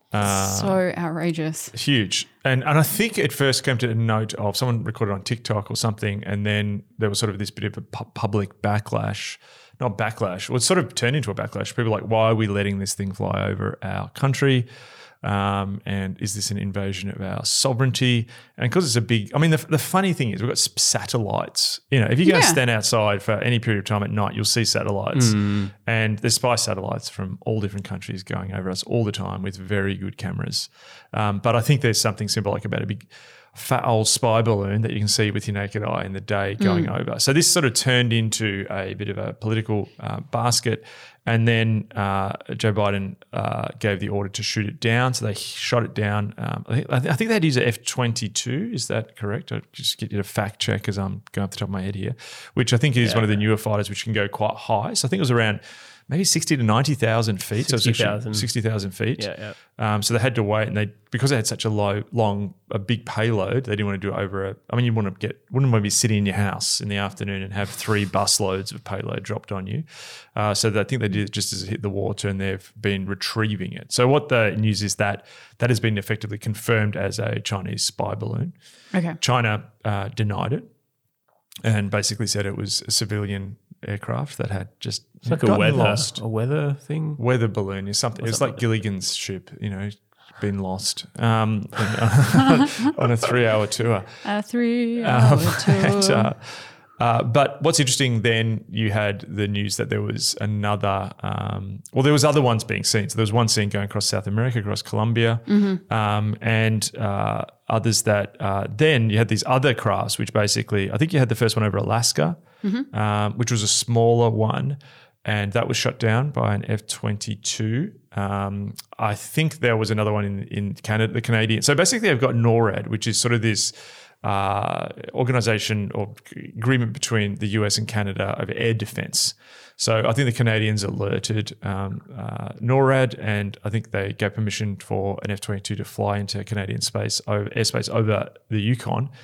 so outrageous. Huge. And and I think it first came to a note of someone recorded on TikTok or something, and then there was sort of this bit of a pu- public backlash. Not backlash. Well, it sort of turned into a backlash. People were like, why are we letting this thing fly over our country? Um, and is this an invasion of our sovereignty? And because it's a big, I mean, the, the funny thing is we've got satellites. You know, if you go Yeah. stand outside for any period of time at night, you'll see satellites. And there's spy satellites from all different countries going over us all the time with very good cameras. Um, but I think there's something symbolic about a big fat old spy balloon that you can see with your naked eye in the day going over. So this sort of turned into a bit of a political uh, basket. And then uh, Joe Biden uh, gave the order to shoot it down. So they shot it down. Um, I, think, I thi- I think they'd use a F 22. Is that correct? I just get you to fact check as I'm going off the top of my head here, which I think is one of the newer fighters, which can go quite high. So I think it was around maybe 60 to 90,000 feet. So it's 60,000. 60,000 feet. Yeah, yeah. Um, so they had to wait, and they because they had such a low, long, a big payload, they didn't want to do it over a. I mean, you want to get wouldn't want to be sitting in your house in the afternoon and have three bus loads of payload dropped on you. Uh, so I think they did it just as it hit the water, and they've been retrieving it. So what the news is that that has been effectively confirmed as a Chinese spy balloon. Okay. China uh, denied it and basically said it was a civilian aircraft that had just It's like a weather, lost a weather thing. weather balloon or something. It was like Gilligan's ship, you know, been lost um, on a three-hour tour. A three hour tour. And, uh, uh, but what's interesting then, you had the news that there was another. Um, well, there was other ones being seen. So there was one seen going across South America, across Colombia, um, and uh, others that. Uh, then you had these other crafts, which basically, I think you had the first one over Alaska, um, which was a smaller one, and that was shut down by an F twenty two. Um, I think there was another one in in Canada, the Canadian. So basically, they've got NORAD, which is sort of this uh, organization or agreement between the US and Canada over air defense. So I think the Canadians alerted um, uh, NORAD, and I think they gave permission for an F twenty two to fly into Canadian space over airspace over the Yukon,